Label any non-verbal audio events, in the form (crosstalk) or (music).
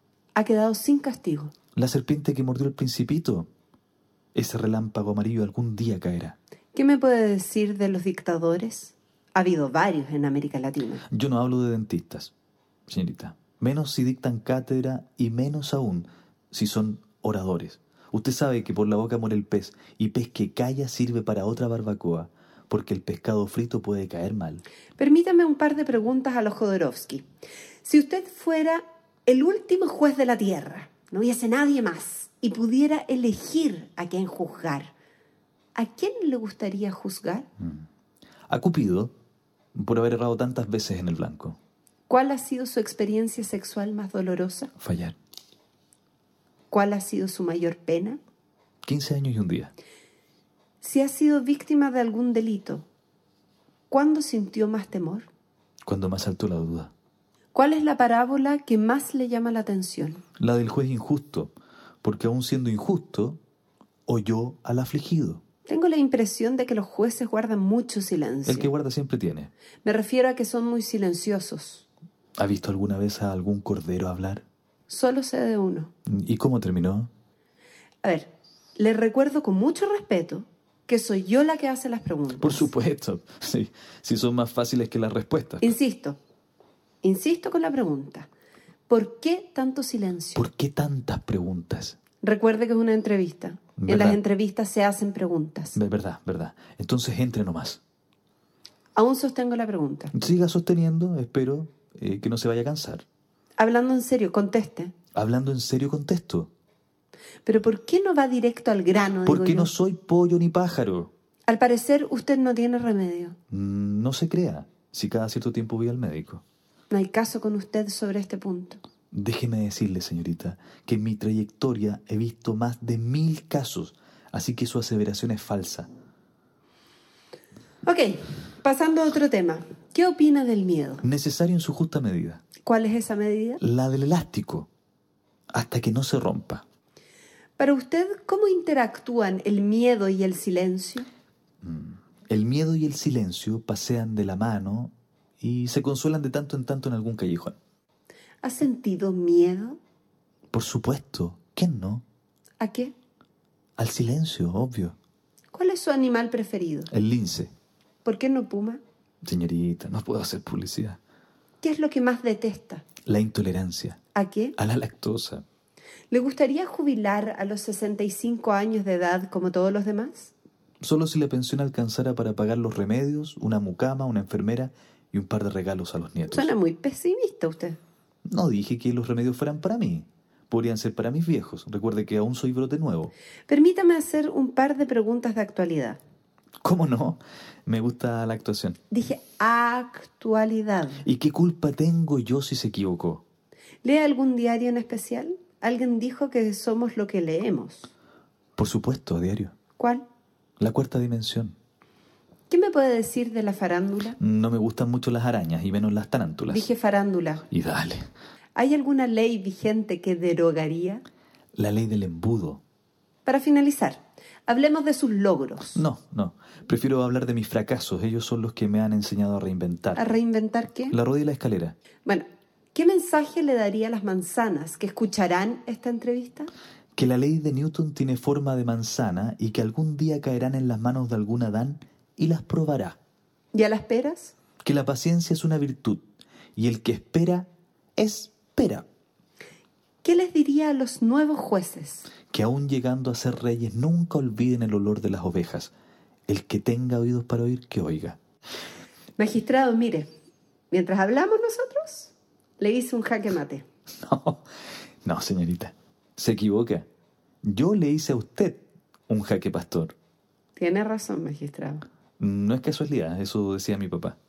ha quedado sin castigo? La serpiente que mordió el principito. Ese relámpago amarillo algún día caerá. ¿Qué me puede decir de los dictadores? Ha habido varios en América Latina. Yo no hablo de dentistas, señorita. Menos si dictan cátedra y menos aún si son oradores. Usted sabe que por la boca muere el pez y pez que calla sirve para otra barbacoa, porque el pescado frito puede caer mal. Permítame un par de preguntas a los Jodorowsky. Si usted fuera el último juez de la Tierra, no hubiese nadie más, y pudiera elegir a quién juzgar, ¿a quién le gustaría juzgar? A Mm. Cupido, por haber errado tantas veces en el blanco. ¿Cuál ha sido su experiencia sexual más dolorosa? Fallar. ¿Cuál ha sido su mayor pena? 15 años y un día. Si ha sido víctima de algún delito, ¿cuándo sintió más temor? Cuando más saltó la duda. ¿Cuál es la parábola que más le llama la atención? La del juez injusto, porque aun siendo injusto, oyó al afligido. Tengo la impresión de que los jueces guardan mucho silencio. El que guarda siempre tiene. Me refiero a que son muy silenciosos. ¿Ha visto alguna vez a algún cordero hablar? Solo sé de uno. ¿Y cómo terminó? A ver, le recuerdo con mucho respeto que soy yo la que hace las preguntas. Por supuesto, (laughs) sí, sí son más fáciles que las respuestas. Insisto, insisto con la pregunta. ¿Por qué tanto silencio? ¿Por qué tantas preguntas? Recuerde que es una entrevista. En ¿Verdad? las entrevistas se hacen preguntas. Ve- Verdad, verdad. Entonces entre nomás. Aún sostengo la pregunta. Siga sosteniendo, espero eh, que no se vaya a cansar. Hablando en serio, conteste. Hablando en serio contexto. Pero ¿por qué no va directo al grano? digo Porque yo? no soy pollo ni pájaro. Al parecer usted no tiene remedio. Mm, No se crea, si cada cierto tiempo voy al médico. No hay caso con usted sobre este punto. Déjeme decirle, señorita, que en mi trayectoria he visto más de mil casos, así que su aseveración es falsa. Ok, pasando a otro tema. ¿Qué opina del miedo? Necesario en su justa medida. ¿Cuál es esa medida? La del elástico, hasta que no se rompa. Para usted, ¿cómo interactúan el miedo y el silencio? El miedo y el silencio pasean de la mano y se consuelan de tanto en tanto en algún callejón. ¿Ha sentido miedo? Por supuesto, ¿quién no? ¿A qué? Al silencio, obvio. ¿Cuál es su animal preferido? El lince. ¿Por qué no puma? Señorita, no puedo hacer publicidad. ¿Qué es lo que más detesta? La intolerancia ¿A qué? a la lactosa. ¿Le gustaría jubilar a los 65 años de edad como todos los demás? Solo si la pensión alcanzara para pagar los remedios, una mucama, una enfermera y un par de regalos a los nietos. Suena muy pesimista usted. No dije que los remedios fueran para mí. Podrían ser para mis viejos. Recuerde que aún soy brote nuevo. Permítame hacer un par de preguntas de actualidad. ¿Cómo no? Me gusta la actuación. Dije actualidad. ¿Y qué culpa tengo yo si se equivocó? ¿Lee algún diario en especial? Alguien dijo que somos lo que leemos. Por supuesto, a diario. ¿Cuál? La cuarta dimensión. ¿Qué me puede decir de la farándula? No me gustan mucho las arañas y menos las tarántulas. Dije farándula. Y dale. ¿Hay alguna ley vigente que derogaría? La ley del embudo. Para finalizar, hablemos de sus logros. No, no. Prefiero hablar de mis fracasos. Ellos son los que me han enseñado a reinventar. ¿A reinventar qué? La rueda y la escalera. Bueno, ¿qué mensaje le daría a las manzanas que escucharán esta entrevista? Que la ley de Newton tiene forma de manzana y que algún día caerán en las manos de algún Adán y las probará. ¿Y a las peras? Que la paciencia es una virtud y el que espera, espera. ¿Qué les diría a los nuevos jueces? Que aún llegando a ser reyes nunca olviden el olor de las ovejas. El que tenga oídos para oír, que oiga. (laughs) Magistrado, mire, mientras hablamos nosotros, le hice un jaque mate. No, no, señorita. Se equivoca. Yo le hice a usted un jaque pastor. Tiene razón, magistrado. No es casualidad, eso decía mi papá.